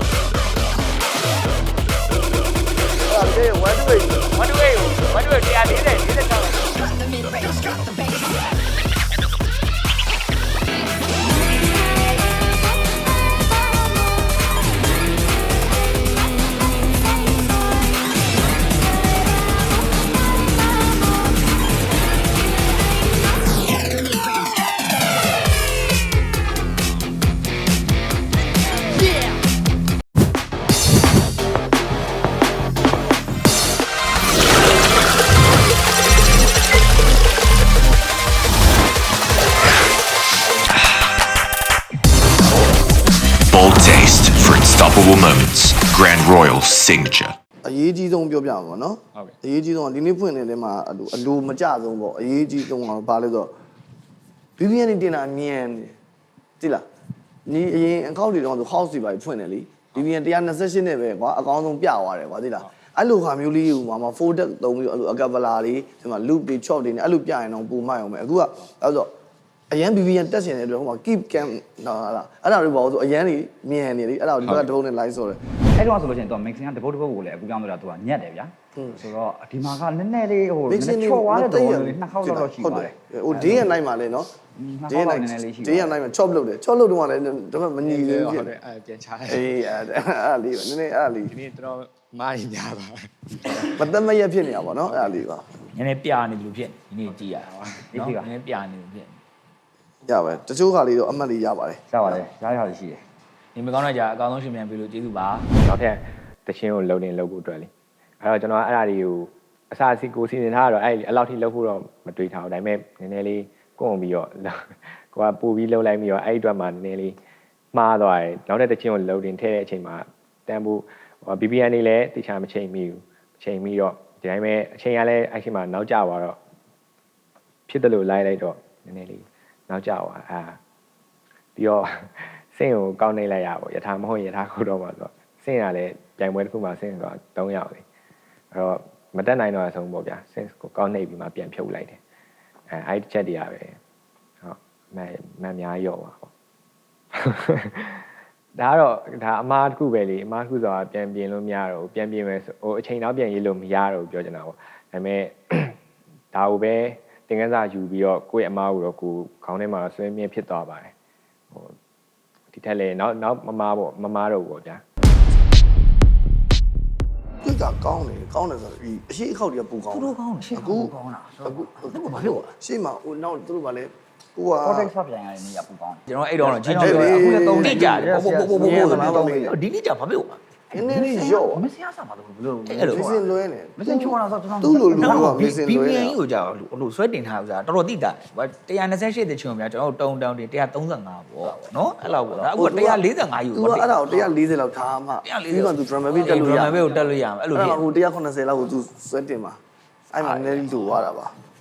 ဒါဝမ်တူဝေးဝတ်တွေ့ကိုဝတ်တွေ့140 40တောင်း unstoppable moments. Grand Royal signature. အရေးကြီးဆုံးပြောပြမှာပေါ့နော်ဟုတ်ကဲ့အရေးကြီးဆုံးကဒီနေ့ဖွင့်နေတဲ့မှာအလိုအလိုမကြဆုံးပေါ့အရေးကြီးဆုံးကဘာလဲဆိုတော့ VPN နေတင်တာအမြန်တယ်တိလားညီအရင်အကောင့်တွေတော့သူ house တွေပါဖွင့်တယ်လေ VPN 128နဲ့ပဲကွာအကောင်းဆုံးပြသွားတယ်ကွာတိလားအဲ့လိုခါမျိုးလေးဟိုမှာမှာ folder သုံးပြီးတော့အဲ့လိုအကပလာလေးဒီမှာ loop တွေ chop တွေနဲ့အဲ့လိုပြရင်တော့ပုံမှန်အောင်ပဲအခုကအဲ့ဆို အရန် VPN တက်ရှင်တဲ့အတွက်ဟိုမှာ keep cam နော်ဟာလားအဲ့ဒါတွေပေါ့ဆိုအရန်ကြီးမြန်နေလေအဲ့ဒါကိုဒီဘက်ကတပုတ်နဲ့ live ဆိုတယ်အဲ့တော့ဆိုလို့ရှိရင်သူက mixing ကတပုတ်တပုတ်ကိုလည်းအခုပြောင်းလို့တာသူကညက်တယ်ဗျာဆိုတော့ဒီမှာကနည်းနည်းလေးဟိုနည်းနည်းချော့သွားတဲ့တော့လေးနှစ်ခေါက်တော့ရှိပါတယ်ဟို day and night မှာလေနော်နှစ် day ခေါက် and တော့ night နည်းနည်းလေးရှိ day and night မှာ chop လုပ်တယ် chop လုပ်တော့လည်းတော့မညီသေးဘူးဟုဖြစ်တ်နေတယ်အဲပြန်ချတယ်အေးအဲ့အဲ့လေးပဲနည်းနည်းအဲ့လေးဒီနေ့တော်တော်မားရင်များပါမသက်မရက်ဖြစ်နေတာပေါ့နော်အဲ့လေးပါနည်းနည်းပြနေတယ်လို့ဖြစ်ဒီနေ့ကြည်ရနော်နည်းနည်းပြနေလို့ဖြစ် ရပါတချို့ခါလေးတော့အမှတ်လေးရပါတယ်ရပါတယ်ရားရရရှိတယ်ဒီမကောင်းတဲ့ကြာအကောင်းဆုံးရှင်မြန်ပြီလို့ကျေးဇူးပါနောက်ထပ်တချင်းကိုလုံနေလုံဖို့အတွက်လေအဲ့တော့ကျွန်တော်အဲ့ဒါတွေကိုအစားအစီကိုစီစဉ်ထားတော့အဲ့အဲ့လောက်ထိလုံဖို့တော့မတွေးထားဘူးဒါပေမဲ့နည်းနည်းလေးကိုုံပြီးတော့ကိုကပို့ပြီးလုံလိုက်ပြီးတော့အဲ့ဒီအတွက်မှနည်းနည်းလေးမှားသွားတယ်နောက်ထပ်တချင်းကိုလုံတင်ထည့်တဲ့အချိန်မှာတန်ဖို့ BBN နေလည်းတခြားမချိန်မိဘူးချိန်ပြီးတော့ဒီတိုင်းပဲအချိန်ကလည်းအဲ့ချိန်မှာနောက်ကျသွားတော့ဖြစ်တယ်လို့လိုက်လိုက်တော့နည်းနည်းလေး နောက်ကျသွားအာပြီးတော့စင့်ကိုကောင်းနေလိုက်ရပါဘောယထာမဟုတ်ယထာခုတော့မှာဆိုတော့စင့်ရလည်းပြိုင်ပွဲတစ်ခုမှာစင့်က3ယောက်လေအဲ့တော့မတက်နိုင်တော့အဆုံးပေါ့ဗျာစင့်ကိုကောင်းနေပြီးမှပြန်ဖြုတ်လိုက်တယ်အဲအဲ့ဒီချက်တရားပဲဟုတ်မမများရော့ပါဟုတ်ဒါကတော့ဒါအမားတစ်ခုပဲလေအမားတစ်ခုဆိုတာပြန်ပြင်လို့မရတော့ဘူးပြန်ပြင်မယ်ဆိုဟိုအချိန်တော့ပြန်ရေးလို့မရတော့ဘူးပြောချင်တာပေါ့ဒါပေမဲ့ဒါကိုပဲ သင်ခန်းစာယူပြီးတော့ကိုယ့်ရဲ့အမားကိုတော့ကိုယ်ခေါင်းထဲမှာဆွဲမြဲဖြစ်သွားပါတယ်ဟိုဒီထက်လေနောက်နောက်မမားပေါ့မမားတော့ဘူးပေါ့ဗျာပြစ်ကကောင်းတယ်ကောင်းတယ်ဆိုတော့ဒီအရှိအခောက်တွေကပူကောင်းသူတို့ကောင်းတယ်ရှေ့အခုကောင်းတာအခုသူကဘာဖြစ်လဲရှေ့မှာဟိုနောက်သူတို့ကလည်းကိုက cortex ဆော့ပြန်ရတဲ့နေရာပူကောင်းတယ်ကျွန်တော်အဲ့တော့တော့ကြီးအဲ့ကြီးဒါလေးအခုလည်းသုံးနှစ်ကြာတယ်ဟုတ်ပို့ဟုတ်ပို့ဟုတ်ပို့ဟုတ်ပို့ဟုတ်ပို့ဒီနေ့ကြာဘာဖြစ်လို့ နည်းနည်းလေးရော့မစရစားပါလို့ဘယ်လိုအဲ့လိုမစင်လွဲနေမစင်ချောတာဆိုကျွန်တော်သူ့လိုလူကမစင်ဘီလွဲဘီနေအန်ကိုကြာဟိုဆွဲတင်ထားဥစားတော်တော်တိတာ128တချွန်များကျွန်တော်တုံတောင်းတင်135ပေါ့နော်အဲ့လောက်ပေါ့အခု145ယူသူကအဲ့ဒါကို140လောက်ထားမှပြီးတော့သူ drum beat တက်လို့ရဒရမ်ဘေးကိုတက်လို့ရမယ်အဲ့လိုအဲ့ဖြစ်ဒါဟို180လောက်ကိုသူဆွဲတင်မှာအဲ့မှာနည်းနည်းလိုသွားတာပါ